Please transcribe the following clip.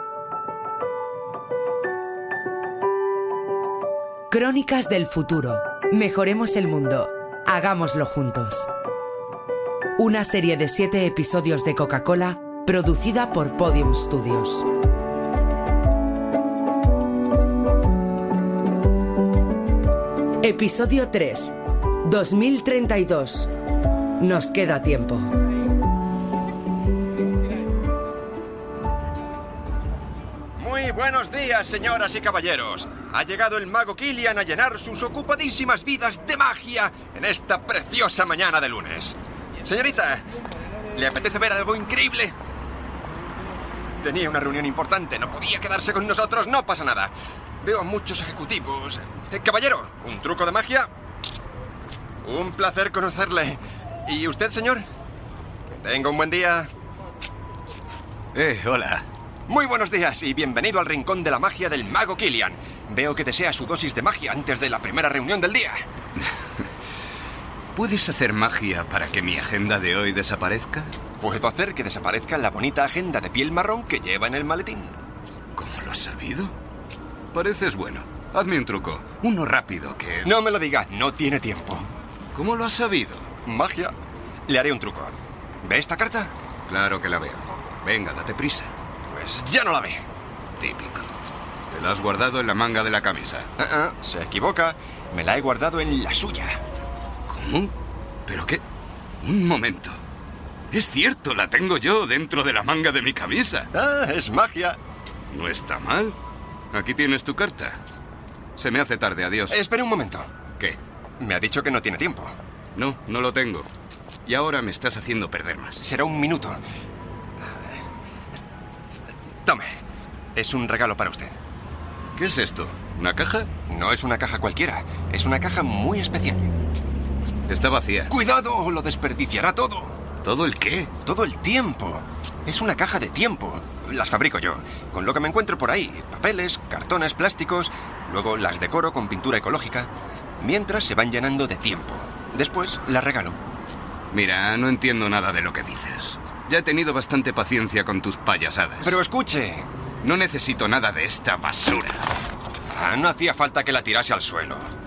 Crónicas del futuro. Mejoremos el mundo. Hagámoslo juntos. Una serie de siete episodios de Coca-Cola producida por Podium Studios. Episodio 3. 2032. Nos queda tiempo. Muy buenos días, señoras y caballeros. Ha llegado el mago Killian a llenar sus ocupadísimas vidas de magia en esta preciosa mañana de lunes. Señorita, ¿le apetece ver algo increíble? Tenía una reunión importante, no podía quedarse con nosotros, no pasa nada. Veo a muchos ejecutivos. Eh, caballero, ¿un truco de magia? Un placer conocerle. ¿Y usted, señor? Que tenga un buen día. Eh, hola. Muy buenos días y bienvenido al rincón de la magia del mago Killian. Veo que desea su dosis de magia antes de la primera reunión del día. ¿Puedes hacer magia para que mi agenda de hoy desaparezca? Puedo hacer que desaparezca la bonita agenda de piel marrón que lleva en el maletín. ¿Cómo lo has sabido? Pareces bueno. Hazme un truco. Uno rápido que... No me lo diga, no tiene tiempo. ¿Cómo lo has sabido? Magia. Le haré un truco. ¿Ve esta carta? Claro que la veo. Venga, date prisa. Pues ya no la ve. Típico. Te la has guardado en la manga de la camisa. Ah, ah, se equivoca. Me la he guardado en la suya. ¿Cómo? ¿Pero qué? Un momento. Es cierto, la tengo yo dentro de la manga de mi camisa. Ah, es magia. No está mal. Aquí tienes tu carta. Se me hace tarde, adiós. Espere un momento. ¿Qué? Me ha dicho que no tiene tiempo. No, no lo tengo. Y ahora me estás haciendo perder más. Será un minuto. Tome. Es un regalo para usted. ¿Qué es esto? ¿Una caja? No es una caja cualquiera. Es una caja muy especial. Está vacía. Cuidado o lo desperdiciará todo. ¿Todo el qué? Todo el tiempo. Es una caja de tiempo. Las fabrico yo. Con lo que me encuentro por ahí. Papeles, cartones, plásticos. Luego las decoro con pintura ecológica. Mientras se van llenando de tiempo. Después las regalo. Mira, no entiendo nada de lo que dices. Ya he tenido bastante paciencia con tus payasadas. Pero escuche. no necesito nada de esta basura. Ah, no hacía falta que la tirase al suelo.